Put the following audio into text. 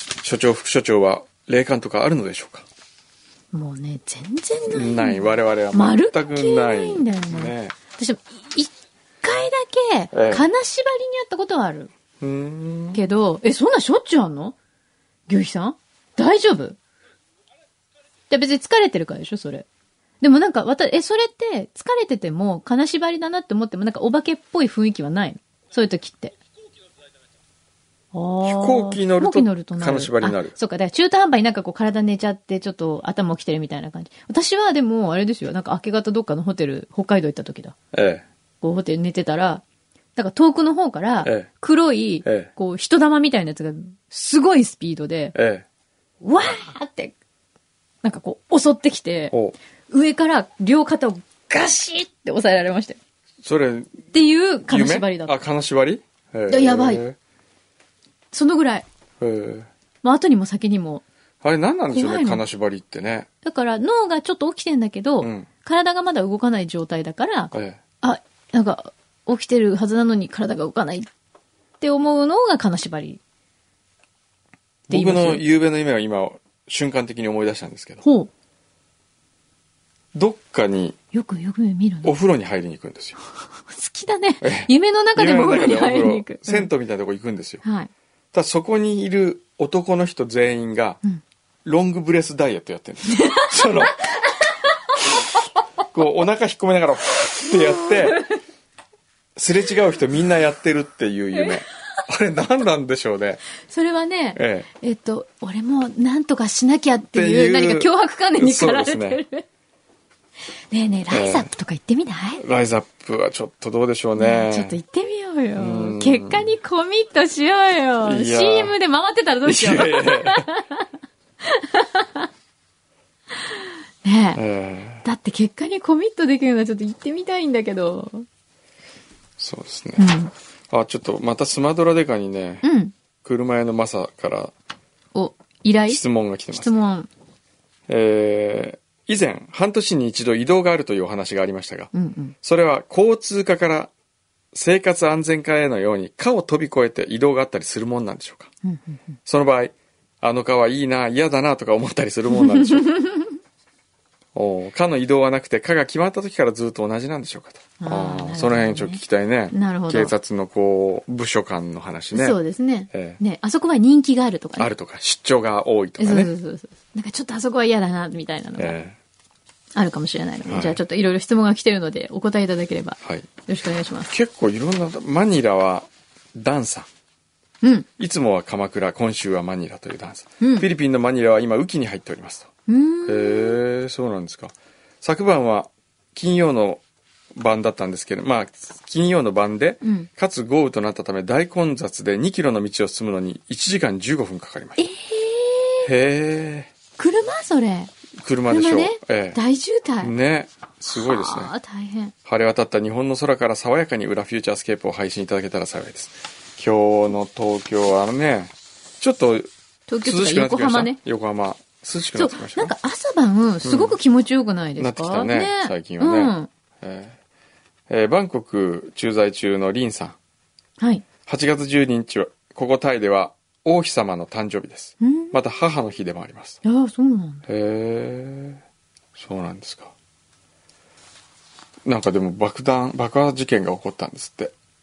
所長、副所長は霊感とかあるのでしょうかもうね、全然ない。ない。我々は丸っき全くりな。ないいんだよね。ね私も、い一回だけ、ええ金縛りにあったことはある。うーん。けど、え、そんなんしょっちゅうあんの牛肥さん大丈夫いや別に疲れてるからでしょ、それ。でもなんか、わた、え、それって、疲れてても、金縛りだなって思っても、なんかお化けっぽい雰囲気はないのそういう時って。飛行機乗ると金縛りになるそうか、だから中途半端になんかこう体寝ちゃって、ちょっと頭起きてるみたいな感じ。私はでも、あれですよ、なんか明け方どっかのホテル、北海道行った時だ。えこうホテル寝てたら、だから遠くの方からええ、黒いええ、こう、人玉みたいなやつが、すごいスピードでえ。、えわーって、なんかこう、襲ってきて、え。お上から両肩をガシッって押さえられましたよ。それ、っていう金夢縛りだった。あ、金縛りええやばいえそのぐらい。え。まあ、後にも先にも。あれ何なんでしょう怖ね、いの金縛りってね。だから、脳がちょっと起きてんだけど、うん体がまだ動かない状態だから、ええあ、なんか、起きてるはずなのに体が動かないって思うのが金縛り。って言い僕ますよの夕べの夢を今、瞬間的に思い出したんですけど、ほう。どっかによく、よく見るの。お好風呂に入りに行くん ですよ。きだねえ。夢の中でもお風呂に夢の中入でりに行く。銭湯みたいなとこ行くんですよ。うんはい。ただそこにいる男の人全員が、うんロングブレスダイエットやってるんですよその、 こうお腹引っ込めながら、ってやって、すれ違う人みんなやってるっていう 夢。あれ何なんでしょうね。それはね、えええっと、俺もなんとかしなきゃっていう、ってい何うか脅迫観念に駆られてる。そうでねえねえ、ライザップとか行ってみない、ライズアップはちょっとどうでしょうね。ちょっと行ってみようようん。結果にコミットしようよ。いや CM で回ってたらどうしよ。いうやいやいやねえ。ええだって結果にコミットできるのはちょっと行ってみたいんだけど。そうですねう。ん。あ、ちょっとまたスマドラデカにね、うん。車屋のマサからお、依頼質問が来てます質。問。えー以前、半年に一度移動があるというお話がありましたが、うんうん。それは交通課から生活安全課へのように課を飛び越えて移動があったりするもんなんでしょうかうんうんうんその場合、あの課はいいな、嫌だなとか思ったりするもんなんでし ょうかおー課の移動はなくて課が決まった時からずっと同じなんでしょうかと。あーなるほどーねその辺ちょっと聞きたいね。なるほど警察のこう、部署間の話ね。そうですね。ええね、あそこは人気があるとかね。あるとか、出張が多いとかそうそうね。そうそう。なんかちょっとあそこは嫌だな、みたいなのがえあるかもしれないので、はいじゃあちょっといろいろ質問が来てるので、お答えいただければ。よーはい。ろしくお願いします。結構いろんな、マニラは、ダンさん。うん。いつもは鎌倉、今週はマニラというダンス。うんフィリピンのマニラは今、雨季に入っておりますと。うーん。へえ、そうなんですか。昨晩は金曜の晩だったんですけど、まあ、金曜の晩で、うんかつ豪雨となったため大混雑で2キロの道を進むのに1時間15分かかりました。へえ、車それ。車でし車ょう。ね。え大渋え。滞。ね、すごいですね。ああ、大変。晴れ渡った日本の空から爽やかに裏フューチャースケープを配信いただけたら幸いです。今日の東京はね、ちょっと東京涼しくなっとか横てきました浜ね。横浜涼しくなそっうてきまし、たなねんか朝晩、すごく気持ちよくないですか、うんなってきたね最近はねうん。えーえーバンコク駐在中のリンさんはい。 8月12日はここタイでは王妃様の誕生日ですうん。また母の日でもありますああ、そうなんだ。へえそうなんですかなんかでも爆弾爆破事件が起こったんですって